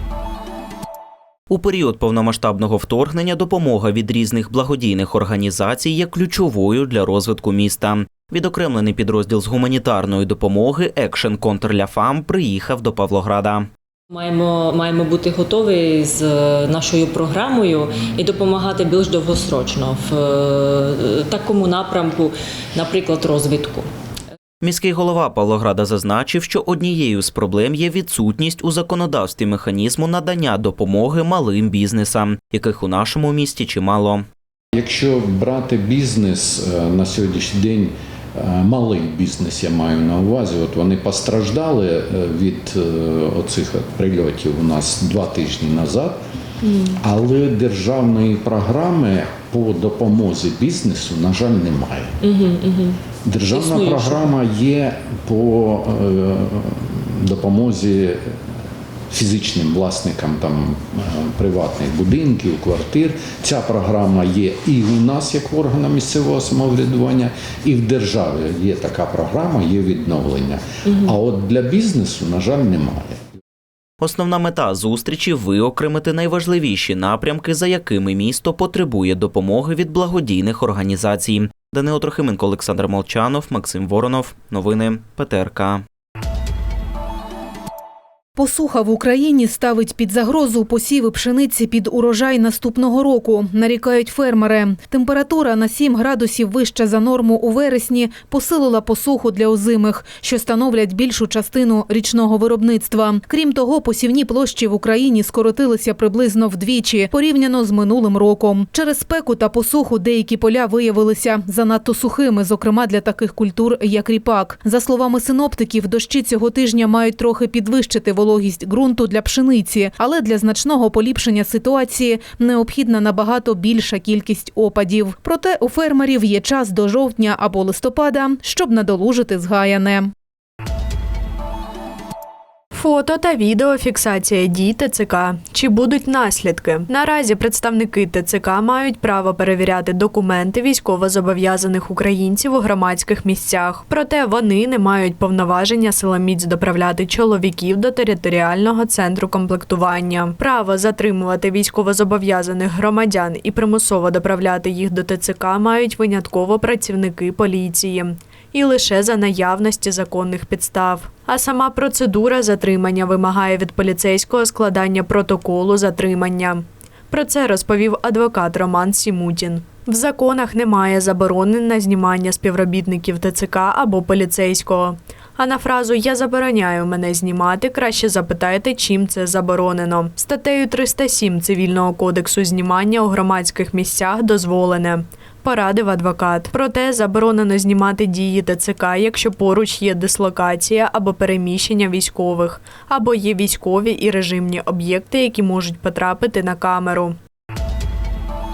У період повномасштабного вторгнення допомога від різних благодійних організацій є ключовою для розвитку міста. Відокремлений підрозділ з гуманітарної допомоги Екшен Контрляфам приїхав до Павлограда. Маємо, маємо бути готові з е, нашою програмою і допомагати більш довгосрочно в е, такому напрямку, наприклад, розвитку. Міський голова Павлограда зазначив, що однією з проблем є відсутність у законодавстві механізму надання допомоги малим бізнесам, яких у нашому місті чимало. Якщо брати бізнес е, на сьогоднішній день, е, малий бізнес я маю на увазі, от вони постраждали е, від оцих прильотів у нас два тижні назад, але державної програми по допомозі бізнесу, на жаль, немає. Державна Існуюча. програма є по е, допомозі фізичним власникам там е, приватних будинків, квартир. Ця програма є і у нас, як в органах місцевого самоврядування, і в державі є така програма, є відновлення. А от для бізнесу, на жаль, немає. Основна мета зустрічі виокремити найважливіші напрямки, за якими місто потребує допомоги від благодійних організацій. Данило Трохименко, Олександр Молчанов, Максим Воронов. Новини ПТРК. Посуха в Україні ставить під загрозу посіви пшениці під урожай наступного року, нарікають фермери. Температура на 7 градусів вища за норму у вересні посилила посуху для озимих, що становлять більшу частину річного виробництва. Крім того, посівні площі в Україні скоротилися приблизно вдвічі порівняно з минулим роком. Через спеку та посуху деякі поля виявилися занадто сухими, зокрема для таких культур, як ріпак. За словами синоптиків, дощі цього тижня мають трохи підвищити вологість ґрунту для пшениці, але для значного поліпшення ситуації необхідна набагато більша кількість опадів. Проте у фермерів є час до жовтня або листопада, щоб надолужити згаяне. Фото та відеофіксація дій ТЦК. Чи будуть наслідки? Наразі представники ТЦК мають право перевіряти документи військовозобов'язаних українців у громадських місцях. Проте вони не мають повноваження силоміць доправляти чоловіків до територіального центру комплектування. Право затримувати військовозобов'язаних громадян і примусово доправляти їх до ТЦК мають винятково працівники поліції і лише за наявності законних підстав. А сама процедура затримання вимагає від поліцейського складання протоколу затримання. Про це розповів адвокат Роман Сімутін. В законах немає заборони на знімання співробітників ТЦК або поліцейського. А на фразу Я забороняю мене знімати краще запитайте, чим це заборонено. Статтею 307 Цивільного кодексу знімання у громадських місцях дозволене. Порадив адвокат. Проте заборонено знімати дії ТЦК, якщо поруч є дислокація або переміщення військових, або є військові і режимні об'єкти, які можуть потрапити на камеру.